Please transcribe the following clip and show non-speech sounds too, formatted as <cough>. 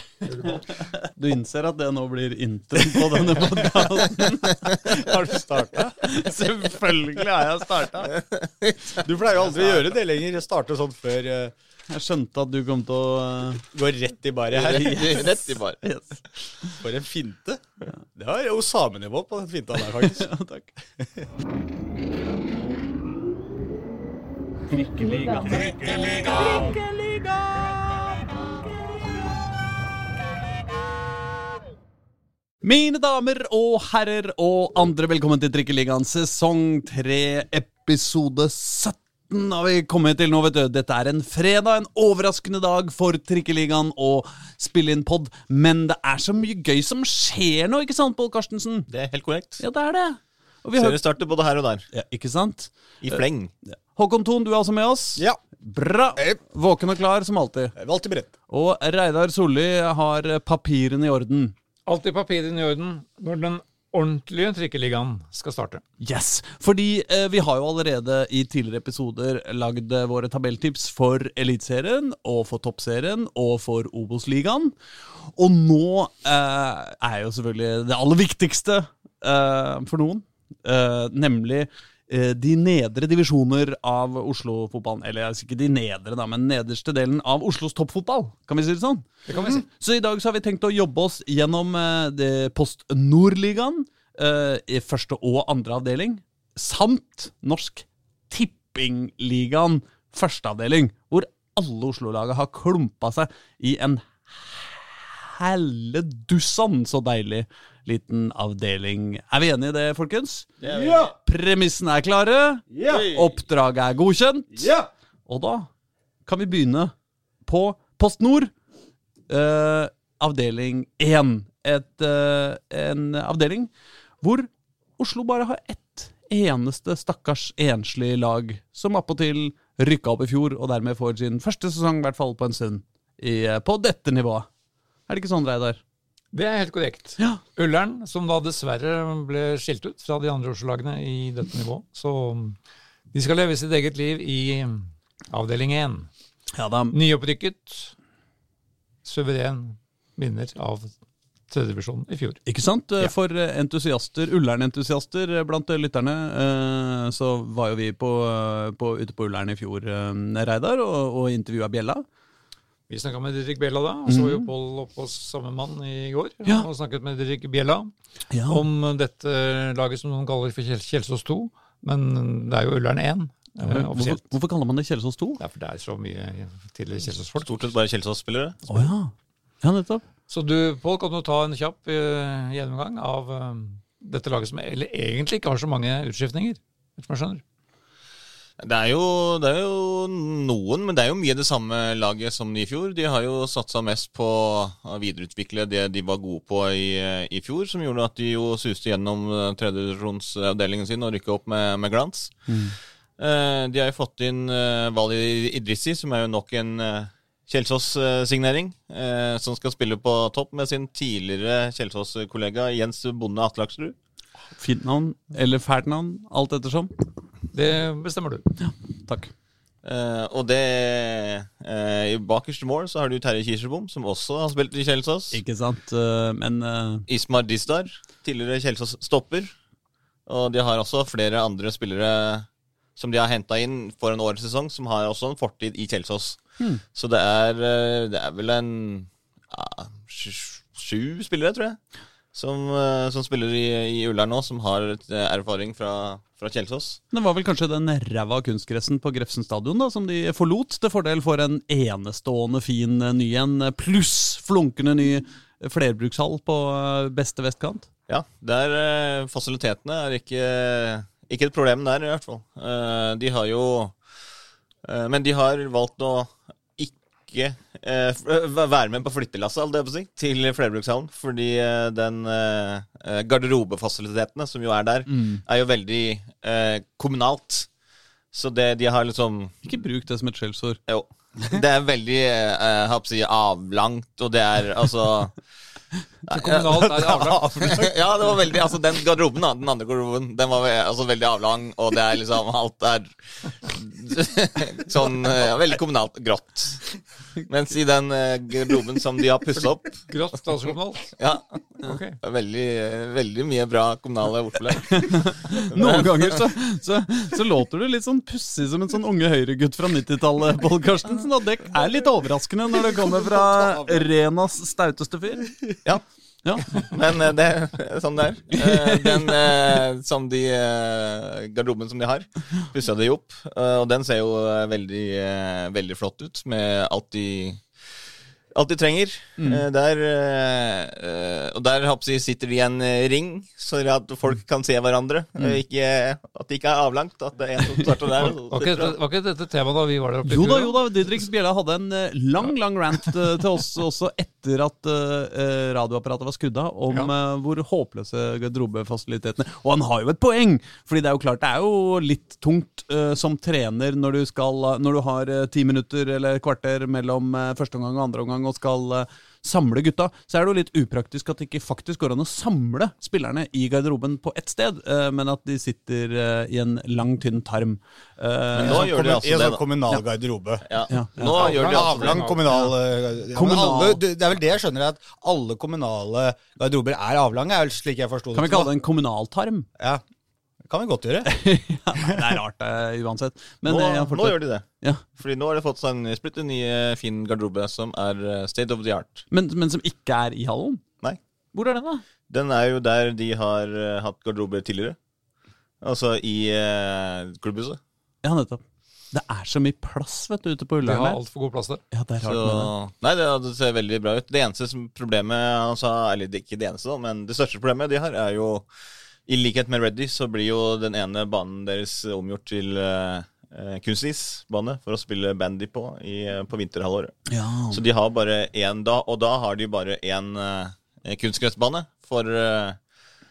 Du innser at det nå blir introen på <laughs> denne podkasten? Har du starta? Selvfølgelig har jeg starta. Du pleier jo aldri å gjøre det lenger. Starte sånn før uh, Jeg skjønte at du kom til å eh, Går rett i bare her. Rett, rett i bar. Yes. For en finte. Det har Osame-nivå på den finta der, faktisk. <laughs> Ja, takk. Mine damer og herrer og andre, velkommen til Trikkeligaen sesong 3, episode 17 har vi kommet til nå, vet du. Dette er en fredag, en overraskende dag for Trikkeligaen og spille inn pod, men det er så mye gøy som skjer nå, ikke sant, Pål Karstensen? Det er helt korrekt. Ja, det er det. Og vi har, Seriestarter både her og der. ja, ikke sant? I fleng. Håkon Thon, du er også med oss. Ja. Bra! Våken og klar som alltid. Jeg var alltid beredt. Og Reidar Solli har papirene i orden. Alltid papirene i orden når den ordentlige trikkeligaen skal starte. Yes, fordi eh, vi har jo allerede i tidligere episoder lagd eh, våre tabelltips for Eliteserien og for Toppserien og for Obos-ligaen. Og nå eh, er jo selvfølgelig det aller viktigste eh, for noen, eh, nemlig eh, de nedre divisjoner av Oslo-fotballen. Eller altså ikke de nedre, da, men nederste delen av Oslos toppfotball, kan vi si det sånn. Det kan vi si. Så i dag så har vi tenkt å jobbe oss gjennom eh, det Post Nordligaen eh, i første og andre avdeling, samt Norsk Tippingligaen første avdeling, hvor alle Oslo-laget har klumpa seg i en helledussan så deilig liten avdeling. Er vi enige i det, folkens? Ja! Premissene er klare, Ja! oppdraget er godkjent. Ja! Og da kan vi begynne på Post Nord, eh, avdeling 1. Et, eh, en avdeling hvor Oslo bare har ett eneste stakkars enslig lag, som appåtil rykka opp i fjor, og dermed får sin første sesong, i hvert fall på en stund, i, eh, på dette nivået. Er det ikke sånn, Reidar? Det er helt korrekt. Ja. Ullern, som da dessverre ble skilt ut fra de andre Oslo-lagene i dette nivået. Så um, de skal leve sitt eget liv i um, avdeling 1. Ja da. Nyopprykket, suveren vinner av tredjedivisjonen i fjor. Ikke sant? For eh, entusiaster, Ullern-entusiaster eh, blant eh, lytterne, eh, så var jo vi på, eh, på, ute på Ullern i fjor, eh, Reidar, og, og intervjua Bjella. Vi snakka med Didrik Bjella da, og så jo Pål oppe hos samme mann i går. Mm. Ja. Og snakket med Didrik Bjella. Ja. om dette laget som noen kaller for Kjel- Kjelsås 2, men det er jo Ullern 1 eh, hvorfor, offisielt. hvorfor kaller man det Kjelsås 2? Det er for det er så mye tidligere Kjelsås-folk. Stort sett bare Kjelsås-spillere. Å ja. Ja, nettopp. Så du, Pål, kan jo ta en kjapp eh, gjennomgang av eh, dette laget som eller, egentlig ikke har så mange utskiftninger, som jeg skjønner. Det er, jo, det er jo noen, men det er jo mye det samme laget som i fjor. De har jo satsa mest på å videreutvikle det de var gode på i, i fjor, som gjorde at de jo suste gjennom tredjedivisjonsavdelingen sin og rykka opp med, med glans. Eh, De har jo fått inn eh, Wali Idrissi, som er jo nok en eh, Kjelsås-signering, eh, som skal spille på topp med sin tidligere Kjelsås-kollega Jens Bonde Atlaksrud. Fint navn, eller fælt navn, alt ettersom. Det bestemmer du. Takk. Eh, og det eh, I bakerste mål så har du Terje Kirsebom, som også har spilt i Kjelsås. Ikke sant? eh, Men eh, Ismar Disdar, tidligere Kjelsås stopper. Og de har også flere andre spillere som de har henta inn for en årets sesong, som har også en fortid i Kjelsås. Så det er, eh, det er vel en ja, sju- sju spillere, tror jeg, som, eh, som spiller i, i Ullern nå, som har eh, erfaring fra, fra Kjelsås. det var vel kanskje den ræva kunstgressen på Grefsen stadion da, som de forlot, til fordel for en enestående fin eh, ny en, eh, pluss flunkende ny flerbrukshall på eh, beste vestkant. Ja, der eh, fasilitetene er ikke, ikke et problem der, i hvert fall. Eh, De har jo eh, Men de har valgt å ikke eh, f- eh, være med på flyttelasset, holdt jeg på å si, til flerbrukshallen. Fordi eh, den eh, eh, garderobefasilitetene som jo er der, er jo veldig eh, kommunalt. Så det de har liksom Ikke bruk det som et skjellsord. jo. <laughs> Det er veldig eh, eh, hva skal jeg si, avlangt, og det er altså Så kommunalt er det avlagt. ja, det var veldig Altså, den garderoben, da, den andre garderoben, den var ve- altså, veldig avlang, og det er liksom Alt er <laughs> sånn eh, ja, veldig kommunalt grått. Mens i den eh, garderoben som de har pussa opp Grått statskommunalt. Ja, Ok. det er veldig, eh, veldig mye bra kommunale ordforlag. Noen ganger så, så, så låter du litt sånn pussig som en sånn unge høyregutt fra 90-tallet, Pål Karstensen. Og det er litt overraskende når det kommer fra Renas stauteste fyr. Ja. Ja. Men eh, det er sånn det er. Eh, Den eh, som de eh, Garderoben som de har, pussa de opp. eh, Og den ser jo eh, veldig, eh, veldig flott ut, med alt de Alt de trenger. Mm. Eh, Der, eh, eh, og der håper jeg, sitter de i en eh, ring, så at folk kan se hverandre. Mm. Eh, Ikke, at det ikke er avlangt. At det er en som starter der. og så Var ikke, sitter dette, var ikke dette tema da vi var der oppe? i Jo da, fjor, jo da. Didrik Bjella hadde en eh, lang, lang rant eh, til oss også etter at eh, radioapparatet var skrudd av, om eh, hvor håpløse garderobefasilitetene Og han har jo et poeng! Fordi det er jo klart, det er jo litt tungt eh, som trener når du, skal, når du har eh, ti minutter eller kvarter mellom eh, første omgang og andre omgang og skal eh, samle gutta, så er det jo litt upraktisk at det ikke faktisk går an å samle spillerne i garderoben på ett sted, eh, men at de sitter eh, i en lang, tynn tarm. Eh, Men nå gjør de I altså en det, sånn da. kommunal garderobe. Ja. Ja. Nå gjør de altså det. Avlang kommunal eh, garderobe. Ja, men Kommunal. alle- Det det er vel det jeg skjønner, at alle kommunale garderober er avlange, er vel slik jeg forsto det. Kan vi kalle det en <laughs> kommunaltarm? Ja, det kan vi godt gjøre. ja, nei, det er rart eh, uansett. Men Nå, eh, jeg nå fortsetter. gjør de det. ja. Fordi nå har de fått seg en splitter ny eh, fin garderobe som er eh, state of the art. men, men som ikke er i hallen? Nei. Hvor er den, da? Den er jo der de har eh, hatt garderober tidligere. Altså i eh, klubbhuset. Ja, nettopp. Det er så mye plass vet du, ute på Det Ullern. har der. altfor god plass der. Ja, det er Så, rart med det. nei, det, det ser veldig bra ut. Det eneste som problemet han sa, eller det- ikke det eneste, da, men det største problemet de har, er jo I likhet med Reddy så blir jo den ene banen deres omgjort til eh, eh, kunstisbane for å spille bandy på i, eh, på vinterhalvåret. Ja. Så de har bare én da, og da har de bare én eh, kunstgressbane for eh,